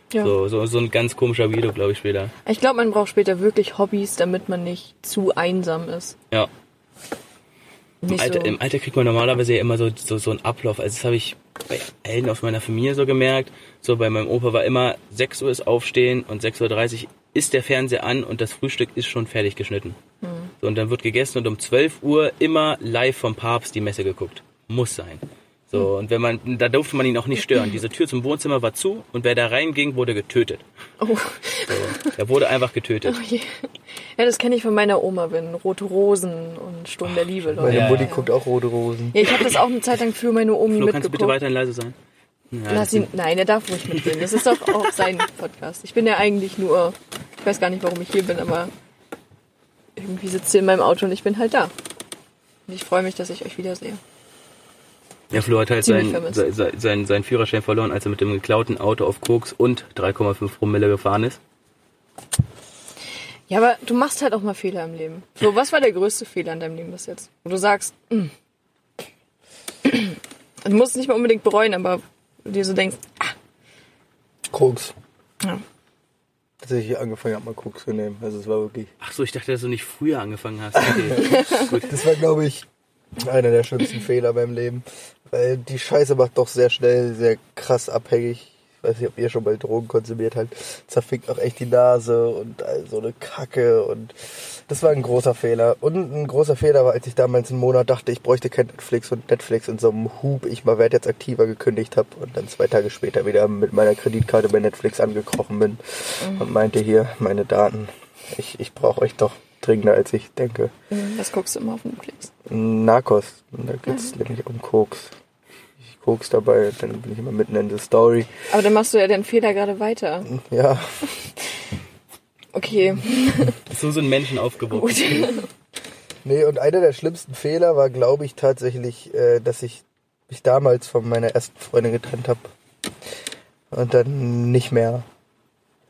Ja. So, so, so ein ganz komischer Video, glaube ich, später. Ich glaube, man braucht später wirklich Hobbys, damit man nicht zu einsam ist. Ja. Im Nicht Alter, so. Im Alter kriegt man normalerweise ja immer so, so, so einen Ablauf. Also das habe ich bei allen aus meiner Familie so gemerkt. So bei meinem Opa war immer 6 Uhr ist aufstehen und 6.30 Uhr ist der Fernseher an und das Frühstück ist schon fertig geschnitten. Hm. So, und dann wird gegessen und um 12 Uhr immer live vom Papst die Messe geguckt. Muss sein. So, Hm. und wenn man, da durfte man ihn auch nicht stören. Diese Tür zum Wohnzimmer war zu und wer da reinging, wurde getötet. Oh, So, er wurde einfach getötet. je. ja, das kenne ich von meiner Oma, wenn Rote Rosen und Sturm der Liebe läuft. Meine Ja, Mutti ja. guckt auch rote Rosen. Ja, ich habe das auch eine Zeit lang für meine Omi Flo, kannst du mitgeguckt. bitte weiterhin leise sein? Ja, Lass das ihn, nein, er darf ruhig mitgehen. Das ist doch auch sein Podcast. Ich bin ja eigentlich nur, ich weiß gar nicht, warum ich hier bin, aber irgendwie sitzt ihr in meinem Auto und ich bin halt da. Und ich freue mich, dass ich euch wiedersehe. Ja, Flo hat halt seinen Ziemlich vermisst. sein, sein, sein, seinen Führerschein verloren, als er mit dem geklauten Auto auf Koks und 3,5 Promille gefahren ist. Ja, aber du machst halt auch mal Fehler im Leben. So, was war der größte Fehler in deinem Leben bis jetzt? Wo du sagst, mm. du musst es nicht mal unbedingt bereuen, aber du dir so denkst, Koks. Ja. Dass ich hier angefangen habe, mal Koks zu nehmen. Also es war wirklich... Ach so, ich dachte, dass du nicht früher angefangen hast. Okay. Gut. Das war, glaube ich, einer der schlimmsten Fehler beim Leben. Weil die Scheiße macht doch sehr schnell, sehr krass abhängig. Ich weiß nicht, ob ihr schon mal Drogen konsumiert habt. Zerfickt auch echt die Nase und all so eine Kacke. Und das war ein großer Fehler. Und ein großer Fehler war, als ich damals einen Monat dachte, ich bräuchte kein Netflix und Netflix in so einem Hub, ich mal werde jetzt aktiver gekündigt habe und dann zwei Tage später wieder mit meiner Kreditkarte bei Netflix angekrochen bin und meinte hier, meine Daten, ich, ich brauche euch doch dringender, als ich denke. mm, das guckst du immer auf Netflix. Narcos. Und Da geht es nämlich um Koks. Ich koks dabei, und dann bin ich immer mitten in der Story. Aber dann machst du ja den Fehler gerade weiter. Ja, Okay, So so ein Menschen aufgewogen. gut. nee, und einer der schlimmsten Fehler war, glaube ich, tatsächlich, äh, dass ich mich damals von meiner ersten Freundin getrennt habe. Und dann nicht mehr